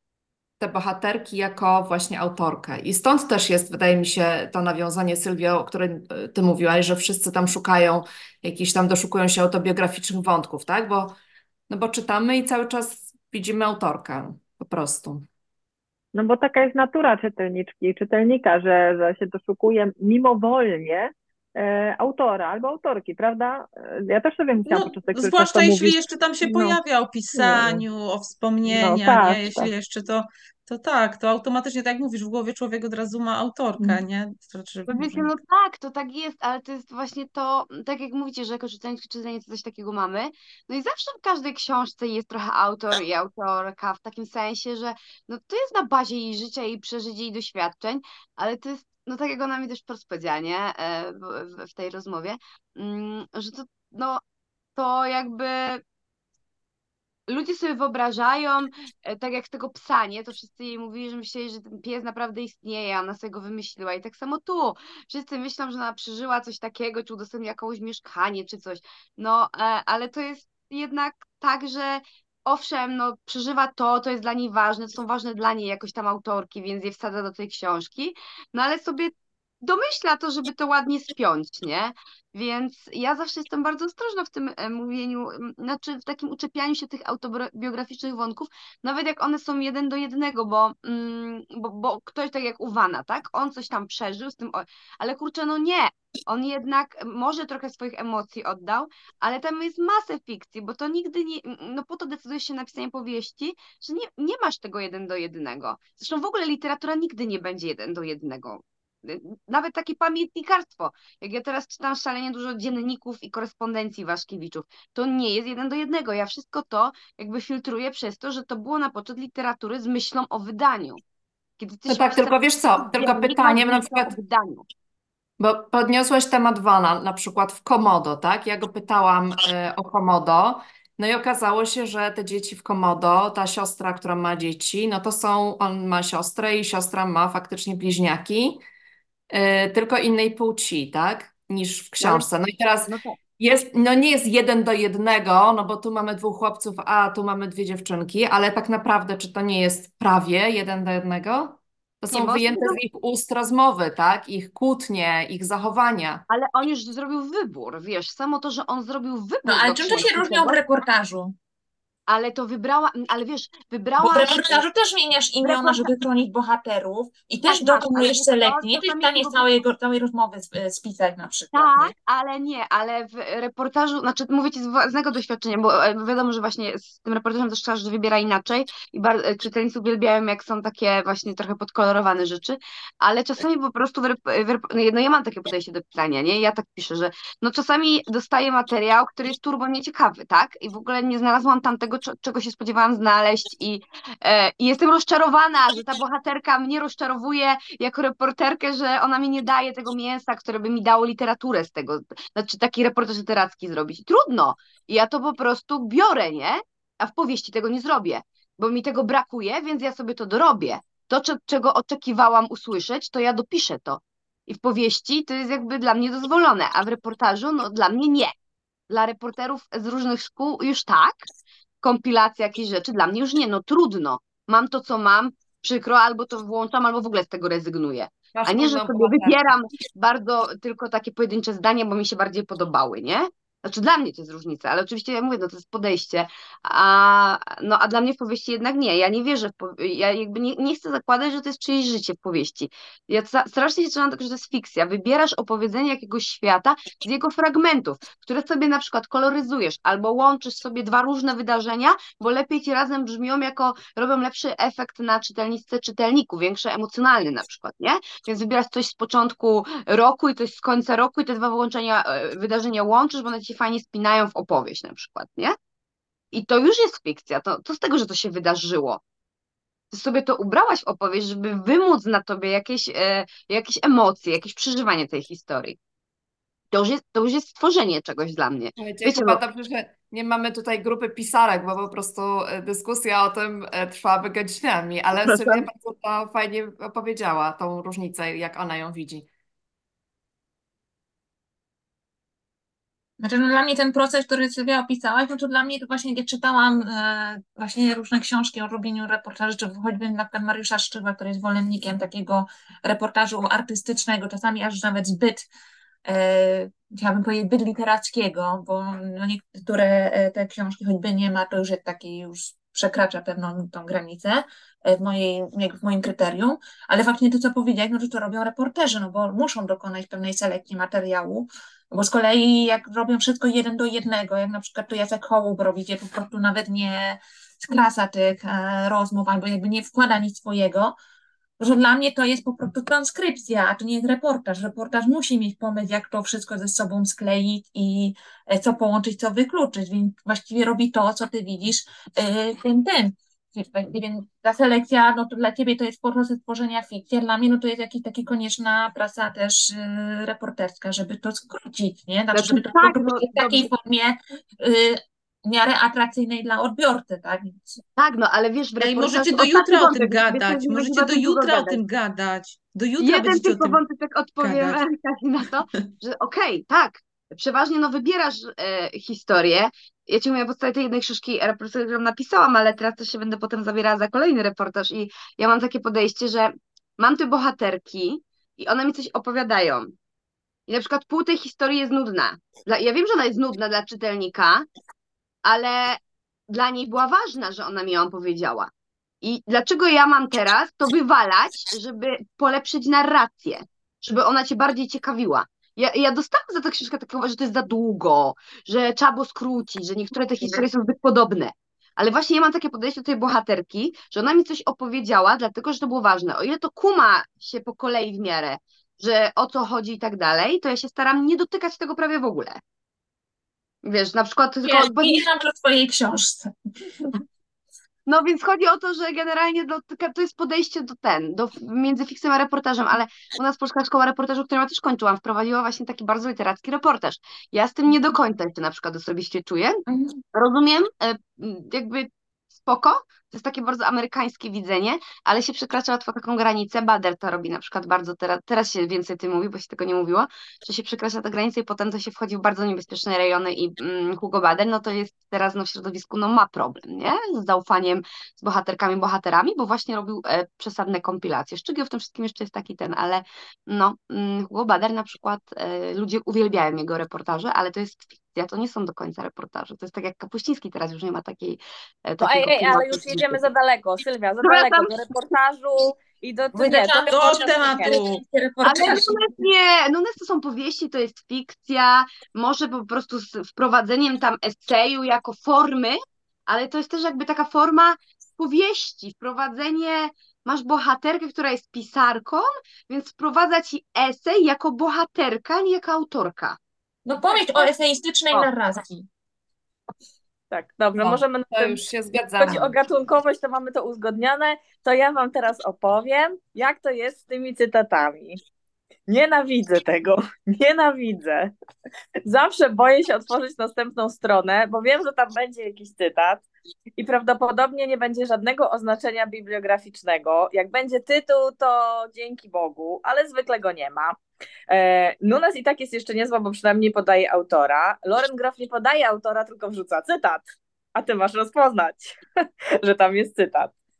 te bohaterki jako właśnie autorkę. I stąd też jest, wydaje mi się, to nawiązanie, Sylwio, o którym e, ty mówiłaś, że wszyscy tam szukają, jakiś tam doszukują się autobiograficznych wątków, tak? Bo, no bo czytamy i cały czas widzimy autorkę, po prostu. No bo taka jest natura czytelniczki i czytelnika, że, że się doszukuje mimowolnie e, autora albo autorki, prawda? E, Ja też sobie musiałam No, podczas zwłaszcza jeśli mówić, jeszcze tam się no, pojawia o pisaniu, o wspomnienia, No, tak? Jeśli tak. jeszcze to, to tak, to automatycznie, tak jak mówisz, w głowie człowiek od razu ma autorkę, Mm. nie? Znaczy, No może- no tak, to tak jest, ale to jest właśnie to, tak jak mówicie, że jako czytelnik czy czytelnicy coś takiego mamy, no i zawsze w każdej książce jest trochę autor i autorka, w takim sensie, że no to jest na bazie jej życia, jej przeżyć, jej doświadczeń, ale to jest, no tak jak ona mi też powiedziała, nie, e, w, w- w tej rozmowie, mm, że to, no, to jakby ludzie sobie wyobrażają, e, tak jak tego psa, nie? To wszyscy jej mówili, że myśleli, że ten pies naprawdę istnieje, a ona sobie go wymyśliła. I tak samo tu. Wszyscy myślą, że ona przeżyła coś takiego, czy udostępniła komuś mieszkanie, czy coś. No, e, ale to jest jednak tak, że owszem, no przeżywa to, to jest dla niej ważne, to są ważne dla niej jakoś tam autorki, więc je wsadza do tej książki, no ale sobie domyśla to, żeby to ładnie spiąć, nie? Więc ja zawsze jestem bardzo ostrożna w tym e, mówieniu, znaczy w takim uczepianiu się tych autobiograficznych wątków, nawet jak one są jeden do jednego, bo, mm, bo, bo ktoś tak jak Uwana, tak? On coś tam przeżył z tym, ale kurczę, no nie. On jednak może trochę swoich emocji oddał, ale tam jest masę fikcji, bo to nigdy nie, no po to decydujesz się na pisanie powieści, że nie, nie masz tego jeden do jednego. Zresztą w ogóle literatura nigdy nie będzie jeden do jednego. Nawet takie pamiętnikarstwo. Jak ja teraz czytam szalenie dużo dzienników i korespondencji Waszkiewiczów, to nie jest jeden do jednego. Ja wszystko to jakby filtruję przez to, że to było na poczet literatury z myślą o wydaniu. Kiedy ty No tak, tylko wiesz co, tylko pytaniem na przykład, o wydaniu. Bo podniosłeś temat Wana, na przykład w Komodo, tak? Ja go pytałam e, o Komodo, no i okazało się, że te dzieci w Komodo, ta siostra, która ma dzieci, no to są, on ma siostrę i siostra ma faktycznie bliźniaki, e, tylko innej płci, tak? Niż w książce. No i teraz No tak. jest, no nie jest jeden do jednego, no bo tu mamy dwóch chłopców, a tu mamy dwie dziewczynki, ale tak naprawdę, czy to nie jest prawie jeden do jednego? To Nie, są bo wyjęte z ich ust rozmowy, tak? Ich kłótnie, ich zachowania. Ale on już zrobił wybór, wiesz, samo to, że on zrobił wybór No ale czym to się w tego, reportażu? Ale to wybrała, ale wiesz, Bo wybrała... w reportażu też zmieniasz imiona, żeby chronić bohaterów i Tak, też tak, dokonujesz ale selekcji. Nie jesteś w stanie całej, całej rozmowy sp- spisać na przykład. Tak, nie? ale nie, ale w reportażu, znaczy mówię ci z własnego doświadczenia, bo e, wiadomo, że właśnie z tym reportażem też każdy wybiera inaczej i bar- e, czytelnicy uwielbiają, jak są takie właśnie trochę podkolorowane rzeczy, ale czasami po prostu, w rep- w rep- no ja mam takie podejście do pisania, nie? Ja tak piszę, że no czasami dostaję materiał, który jest turbo nieciekawy, tak? I w ogóle nie znalazłam tam tego, czego się spodziewałam znaleźć i, e, i jestem rozczarowana, że ta bohaterka mnie rozczarowuje jako reporterkę, że ona mi nie daje tego mięsa, które by mi dało literaturę z tego, znaczy taki reportaż literacki zrobić. Trudno. Ja to po prostu biorę, nie? a w powieści tego nie zrobię, bo mi tego brakuje, więc ja sobie to dorobię. To, czego oczekiwałam usłyszeć, to ja dopiszę to. I w powieści to jest jakby dla mnie dozwolone, a w reportażu, no dla mnie nie. Dla reporterów z różnych szkół już tak, kompilacja jakichś rzeczy, dla mnie już nie, no trudno. Mam to, co mam, przykro, albo to włączam, albo w ogóle z tego rezygnuję. A nie, że sobie wybieram bardzo tylko takie pojedyncze zdania, bo mi się bardziej podobały, nie? Znaczy dla mnie to jest różnica, ale oczywiście ja mówię, no to jest podejście, a, no, a dla mnie w powieści jednak nie, ja nie wierzę w ja jakby nie, nie chcę zakładać, że to jest czyjeś życie w powieści. Ja strasznie się trzymam tego, że to jest fikcja, wybierasz opowiedzenie jakiegoś świata z jego fragmentów, które sobie na przykład koloryzujesz albo łączysz sobie dwa różne wydarzenia, bo lepiej ci razem brzmią jako, robią lepszy efekt na czytelniczce czytelniku, większy emocjonalny na przykład, nie? Więc wybierasz coś z początku roku i coś z końca roku i te dwa wyłączenia, e, wydarzenia łączysz, bo one ci fajnie spinają w opowieść na przykład, nie? I to już jest fikcja, to, to z tego, że to się wydarzyło. Ty sobie to ubrałaś w opowieść, żeby wymóc na tobie jakieś, e, jakieś emocje, jakieś przeżywanie tej historii. To już jest, to już jest stworzenie czegoś dla mnie. Wiecie, Wiecie, chyba no- dobrze, że nie mamy tutaj grupy pisarek, bo po prostu e, dyskusja o tym e, trwałaby godzinami, ale. Sylwia bardzo to fajnie opowiedziała, tą różnicę, jak ona ją widzi. Znaczy, no dla mnie ten proces, który Sylwia opisałaś, no to dla mnie to właśnie, gdzie czytałam e, właśnie różne książki o robieniu reportaży, czy choćby na przykład Mariusza Szczywa, który jest zwolennikiem takiego reportażu artystycznego, czasami aż nawet zbyt, e, chciałabym powiedzieć, zbyt literackiego, bo no niektóre e, te książki, choćby nie ma, to już jest taki, już przekracza pewną tą granicę e, w mojej, w moim kryterium, ale faktycznie to, co powiedziałeś, no to to robią reporterzy, no bo muszą dokonać pewnej selekcji materiału, bo z kolei jak robią wszystko jeden do jednego, jak na przykład to Jacek Hołub robi, gdzie po prostu nawet nie skraca tych e, rozmów albo jakby nie wkłada nic swojego, że dla mnie to jest po prostu transkrypcja, a to nie jest reportaż. Reportaż musi mieć pomysł, jak to wszystko ze sobą skleić i e, co połączyć, co wykluczyć, więc właściwie robi to, co ty widzisz tym, tym. Więc ta selekcja, no to dla ciebie to jest proces tworzenia fikcji, dla mnie no to jest jakaś taka konieczna praca też y, reporterska, żeby to skrócić, nie? Znaczy, Znaczy, żeby to tak, było no, w takiej formie y, w miarę atrakcyjnej dla odbiorcy, tak? Więc Tak, no ale wiesz, w Ej, możecie do jutra o tym gadać. Możecie do jutra o tym gadać. Do jutra Jeden tylko wątek odpowiem gadać. Kasi na to, że okej, tak, przeważnie no wybierasz e, historię. Ja ci mówię podstawie tej jednej książki reportażu, którą napisałam, ale teraz też się będę potem zabierała za kolejny reportaż i ja mam takie podejście, że mam te bohaterki i one mi coś opowiadają. I na przykład pół tej historii jest nudna. Dla, ja wiem, że ona jest nudna dla czytelnika, ale dla niej była ważna, że ona mi ją powiedziała. I dlaczego ja mam teraz to wywalać, żeby polepszyć narrację, żeby ona cię bardziej ciekawiła? Ja, ja dostałam za tę książkę taką, że to jest za długo, że trzeba było skrócić, że niektóre te historie są zbyt podobne. Ale właśnie ja mam takie podejście do tej bohaterki, że ona mi coś opowiedziała, dlatego że to było ważne. O ile to kuma się po kolei w miarę, że o co chodzi i tak dalej, to ja się staram nie dotykać tego prawie w ogóle. Wiesz, na przykład tylko. wiesz, bo- nie to w twojej książce. No więc chodzi o to, że generalnie do, to jest podejście do ten, do między fikcją a reportażem, ale u nas Polska Szkoła Reportażu, którą ja też kończyłam, wprowadziła właśnie taki bardzo literacki reportaż. Ja z tym nie do końca się na przykład osobiście czuję. Rozumiem, e, jakby spoko, to jest takie bardzo amerykańskie widzenie, ale się przekracza łatwo taką granicę. Bader to robi na przykład bardzo teraz, teraz się więcej tym mówi, bo się tego nie mówiło, że się przekracza tę granicę i potem to się wchodzi w bardzo niebezpieczne rejony i mm, Hugo Bader, no to jest teraz no, w środowisku, no ma problem, nie? Z zaufaniem z bohaterkami, bohaterami, bo właśnie robił e, przesadne kompilacje. Szczegół w tym wszystkim jeszcze jest taki ten, ale no, mm, Hugo Bader na przykład, e, ludzie uwielbiają jego reportaże, ale to jest fikcja, to nie są do końca reportaże. To jest tak jak Kapuściński teraz już nie ma takiej e, No takiego ej, ej, ale już jedziemy za daleko, Sylwia, za daleko, do reportażu i do... To nie, Do reportaż- tematu. Ale. Nunes nie, Nunes to są powieści, to jest fikcja, może po prostu z wprowadzeniem tam eseju jako formy, ale to jest też jakby taka forma powieści, wprowadzenie, masz bohaterkę, która jest pisarką, więc wprowadza ci esej jako bohaterka, nie jako autorka. No pomyśl o eseistycznej O. narracji. Tak, dobrze, O, możemy na To tym już się Jeśli zgadzamy. chodzi o gatunkowość, to mamy to uzgodnione. To ja Wam teraz opowiem, jak to jest z tymi cytatami. Nienawidzę tego, nienawidzę. Zawsze boję się otworzyć następną stronę, bo wiem, że tam będzie jakiś cytat, i prawdopodobnie nie będzie żadnego oznaczenia bibliograficznego. Jak będzie tytuł, to dzięki Bogu, ale zwykle go nie ma. E, Nunes i tak jest jeszcze niezła, bo przynajmniej podaje autora. Loren Groff nie podaje autora, tylko wrzuca cytat, a ty masz rozpoznać, że tam jest cytat.